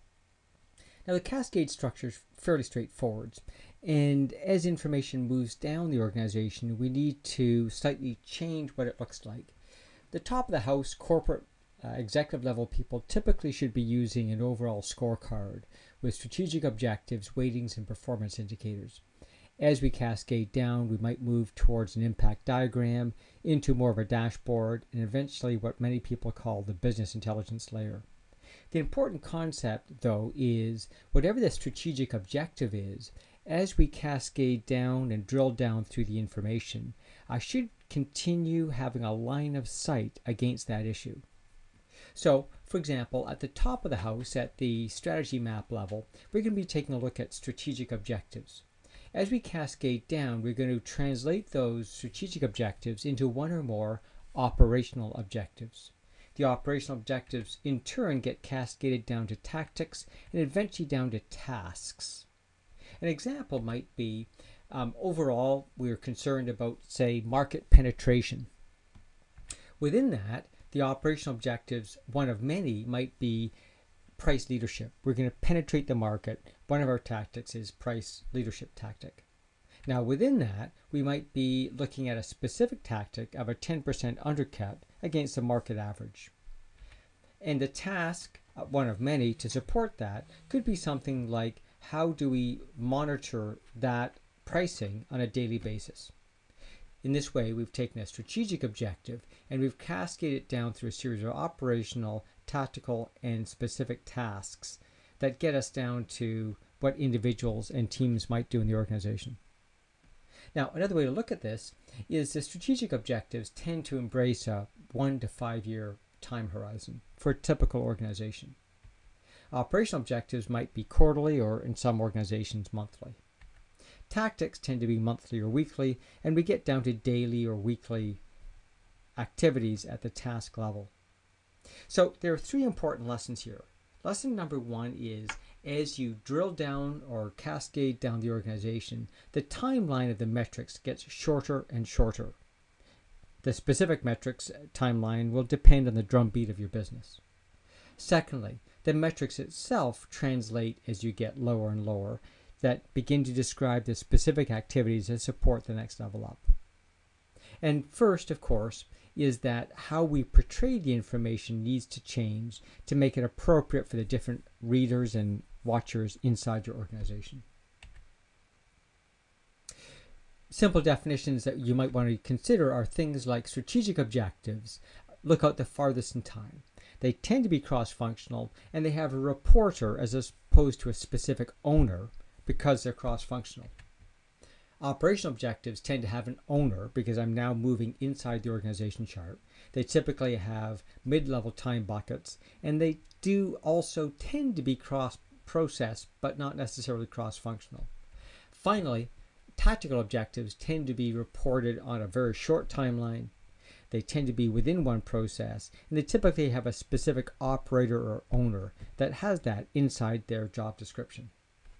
Now, the cascade structure is fairly straightforward, and as information moves down the organization, we need to slightly change what it looks like. The top of the house, corporate uh, executive level people typically should be using an overall scorecard with strategic objectives, weightings, and performance indicators. As we cascade down, we might move towards an impact diagram, into more of a dashboard, and eventually what many people call the business intelligence layer. The important concept, though, is whatever the strategic objective is, as we cascade down and drill down through the information, I should continue having a line of sight against that issue. So, for example, at the top of the house, at the strategy map level, we're going to be taking a look at strategic objectives. As we cascade down, we're going to translate those strategic objectives into one or more operational objectives. The operational objectives, in turn, get cascaded down to tactics and eventually down to tasks. An example might be um, overall, we're concerned about, say, market penetration. Within that, the operational objectives, one of many, might be price leadership. We're going to penetrate the market. One of our tactics is price leadership tactic. Now, within that, we might be looking at a specific tactic of a 10% undercut against the market average. And the task, uh, one of many, to support that could be something like how do we monitor that pricing on a daily basis? In this way, we've taken a strategic objective and we've cascaded it down through a series of operational, tactical, and specific tasks that get us down to what individuals and teams might do in the organization. Now, another way to look at this is the strategic objectives tend to embrace a one to five year time horizon for a typical organization. Operational objectives might be quarterly or in some organizations monthly. Tactics tend to be monthly or weekly, and we get down to daily or weekly activities at the task level. So there are three important lessons here. Lesson number one is as you drill down or cascade down the organization, the timeline of the metrics gets shorter and shorter. The specific metrics uh, timeline will depend on the drumbeat of your business. Secondly, the metrics itself translate as you get lower and lower, that begin to describe the specific activities that support the next level up. And first, of course, is that how we portray the information needs to change to make it appropriate for the different readers and watchers inside your organization. Simple definitions that you might want to consider are things like strategic objectives, look out the farthest in time. They tend to be cross functional and they have a reporter as opposed to a specific owner because they're cross-functional. Operational objectives tend to have an owner because I'm now moving inside the organization chart. They typically have mid-level time buckets and they do also tend to be cross-process but not necessarily cross-functional. Finally, tactical objectives tend to be reported on a very short timeline. They tend to be within one process and they typically have a specific operator or owner that has that inside their job description.